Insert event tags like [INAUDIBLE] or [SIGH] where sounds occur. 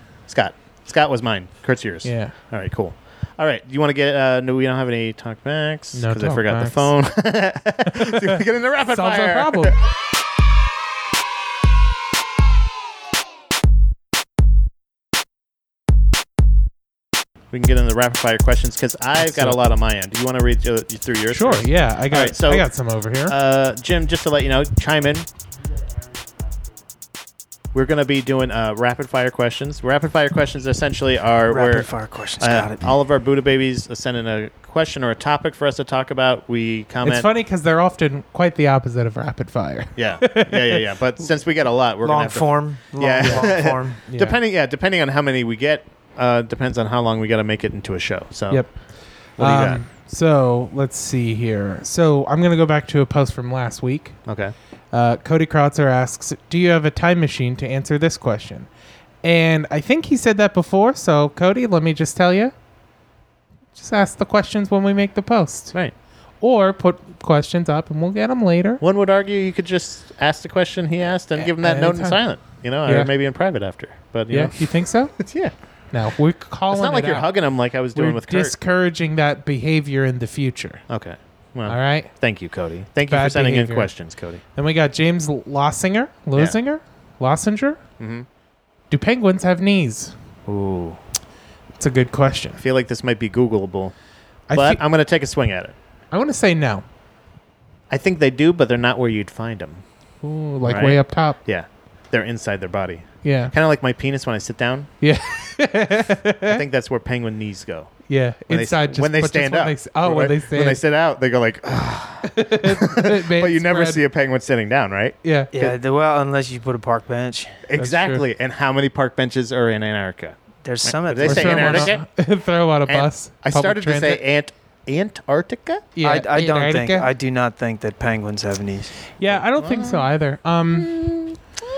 Scott. Scott was mine. Kurt's yours. yeah All right, cool. All right, do you want to get? Uh, no, we don't have any talkbacks No because I forgot the talkbacks. phone. [LAUGHS] [LAUGHS] so we get into rapid solves fire. our [LAUGHS] problem We can get into rapid fire questions because I've got a lot on my end. Do you want to read uh, through yours? Sure. first? Yeah, I got. All right, so- I got some over here. Uh, Jim, just to let you know, chime in. We're going to be doing uh, rapid fire questions. Rapid fire questions essentially are where Rapid fire questions. Got uh, it. all of our Buddha babies send in a question or a topic for us to talk about. We comment. it's funny because they're often quite the opposite of rapid fire. Yeah, yeah, yeah, yeah. But since we get a lot, we're long gonna have to- form. Long, Yeah. long [LAUGHS] form. Yeah. Depending, yeah, depending on how many we get, uh, depends on how long we got to make it into a show. So, Yep. What do you Um, So let's see here. So I'm gonna go back to a post from last week. got? Okay. Uh, Cody Krautzer asks, "Do you have a time machine to answer this question?" And I think he said that before. So Cody, let me just tell you, just ask the questions when we make the post, Right. or put questions up and we'll get them later. One would argue you could just ask the question he asked and A- give him that at note any in time. silent, you know, Yeah. or maybe in private after. But you yeah, know, you think so? it's yeah. No, we're calling. It's not like it you're out. hugging him like I was doing We're with Kurt. discouraging that behavior in the future. okay. Well, All right. thank you, Cody. Thank you for Bad sending in behavior. questions, Cody. Then we got James L- Lossinger. Lossinger? Lossinger? Mhm. Do penguins have knees? Ooh, It's a good question. I feel like this might be Googleable, I, but thi- I'm going to take a swing at it. I want to say no. I think they do, but they're not where you'd find them. Ooh, like Right. way up top. Yeah, they're inside their body, [LAUGHS] Yeah. kind of like my penis when I sit down. Yeah. I think that's where penguin knees go. Yeah. when Eh. Inside they, just when they but just stand when up. they s- oh, when they stand. sit out, they go like. "Ugh." [LAUGHS] but But you never see a penguin sitting down, right? Yeah. Yeah, the- well, unless you put a park bench. Exactly. And how many park benches are in Antarctica? There's some Did at they Or say throw 'em on Antarctica? a- [LAUGHS] throw on a Ant- bus. I public started to transit. say Ant- Antarctica. Yeah. I, I don't think. Antarctica. I do not think that penguins have knees. yeah, I don't think so either. Um,